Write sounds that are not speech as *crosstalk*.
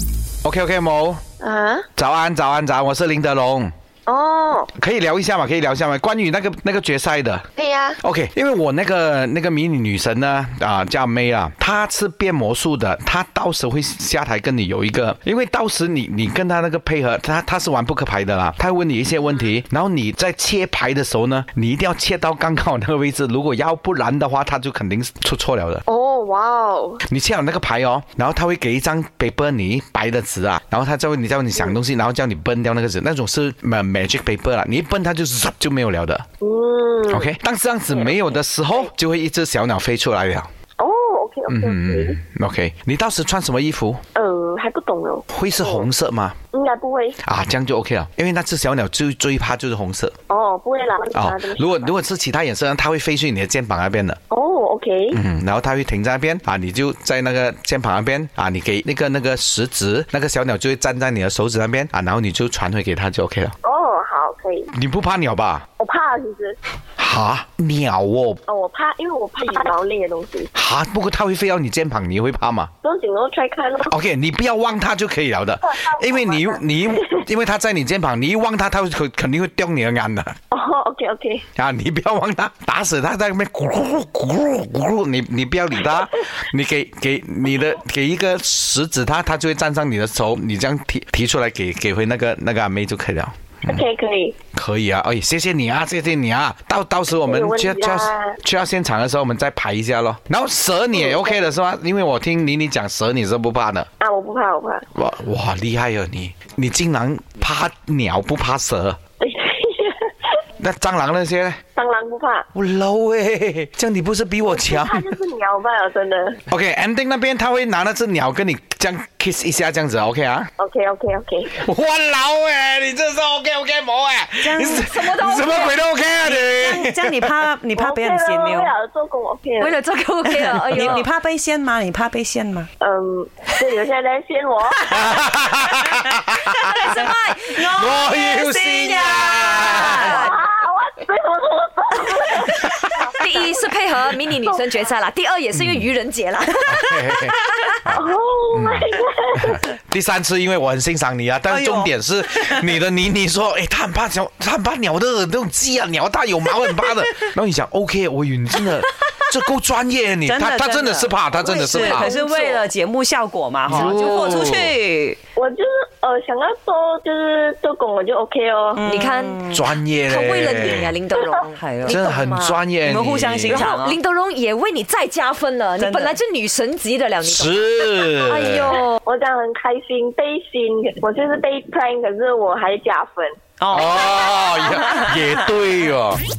OK OK，某，啊，早安早安早安，我是林德龙，哦，可以聊一下嘛？可以聊一下嘛？关于那个那个决赛的。对呀、 OK，因为我那个那个迷你女神呢，啊，叫 May 啊，她是变魔术的，她到时会下台跟你有一个，因为到时你你跟她那个配合，她她是玩扑克牌的啦，她会问你一些问题，然后你在切牌的时候呢，你一定要切到刚好那个位置，如果要不然的话，她就肯定是出错了的。哦，哇哦，你切好那个牌哦，然后他会给一张 paper 你白的纸啊，然后他再问你再问你想东西，然后叫你崩掉那个纸，那种是呃 magic paper 啦，你一崩它就 zap 就没有了的。嗯， OK，当这样子没有的时候，就会一只小鸟飞出来了。嗯哦，OK OK OK，、 OK，你到时穿什么衣服？呃，还不懂哦，会是红色吗？应该不会，啊，这样就 OK 了，因为那只小鸟最最怕就是红色哦，不会啦，我啊、拿这么如果少吧如果是其他颜色呢，它会飞去你的肩膀那边的。哦，OK，嗯，然后它会停在那边啊，你就在那个肩膀那边啊，你给那个那个食指，那个小鸟就会站在你的手指那边啊，然后你就传回给它就 OK 了。哦，好，可以，你不怕鸟吧？我怕其实，哈，鸟哦，哦，我怕，因为我怕羽毛类的东西，哈，不过它会飞到你肩膀，你会怕吗不用紧哦，try 看咯， ？OK，你不要望它就可以了的，因为你你因为它在你肩膀，你一望它，它会肯肯定会掉你的眼的哦，OK OK，啊！你不要望它，打死它在那边咕噜咕噜咕噜，你你不要理 *laughs* 它，你给给你的给一个食指它，它就会站上你的手，你这样提提出来给给回那个那个阿妹就可以了。 OK 可以，可以啊，哎，谢谢你啊，谢谢你啊。到到时我们没有问去题到啊去到去到现场的时候，我们再排一下咯。然后蛇你嗯也 OK 的是吧？因为我听妮妮讲蛇你是不怕的，啊，我不怕，我不 *laughs* 怕，哇哇厉害哦你！你竟然怕鸟不怕蛇，对，那蟑螂那些呢？蟑螂不怕，我 low 哎、这样你不是比我强怕就是鸟吧，真的？OK，ending、那边他会拿那只鸟跟你这样 kiss 一下这样子，OK 啊？ ，OK OK OK，我老哎、你这是 OK OK 魔哎、样你什么都 OK 你什么鬼都 OK 啊 *laughs* 你。哎这样你怕你怕被人我 OK 掀咯没有为？了做工 OK，了 *laughs* 为了这个 *laughs* OK 了，哎你呦，你怕被掀吗？你怕被掀吗？嗯，所以有些人在骗我， *laughs* 什么？我啊啊要新啊人。啊，我为什么这么笨？第一是配合迷你女生决赛啦，第二也是因为愚人节啦。 Oh my god！第三次，因为我很欣赏你啊，但哎是呦重点是你的妮妮说，哎，她很怕鸟，她很怕鸟的那种鸡啊，鸟大有毛很怕的。 *laughs* 然后你想，OK，我晕，真的，这够专业啊你，真的她她真的是怕，她真的是怕可。是为了节目效果嘛，哈，就豁出去。我就是呃想要做就是做工我就 OK 哦。嗯 *laughs* 你看，专业嘞，他为了你啊，林德 *laughs* 荣，系咯你嗯哎真懂的吗很专业，你们互相欣然赏后林德荣也为你再加分了，你真的本来就女神级的了，你懂吗。是，哎呦，我这样很开心，被熏，我就是被 prank，可是我还加分。哦，哦，也也对哦。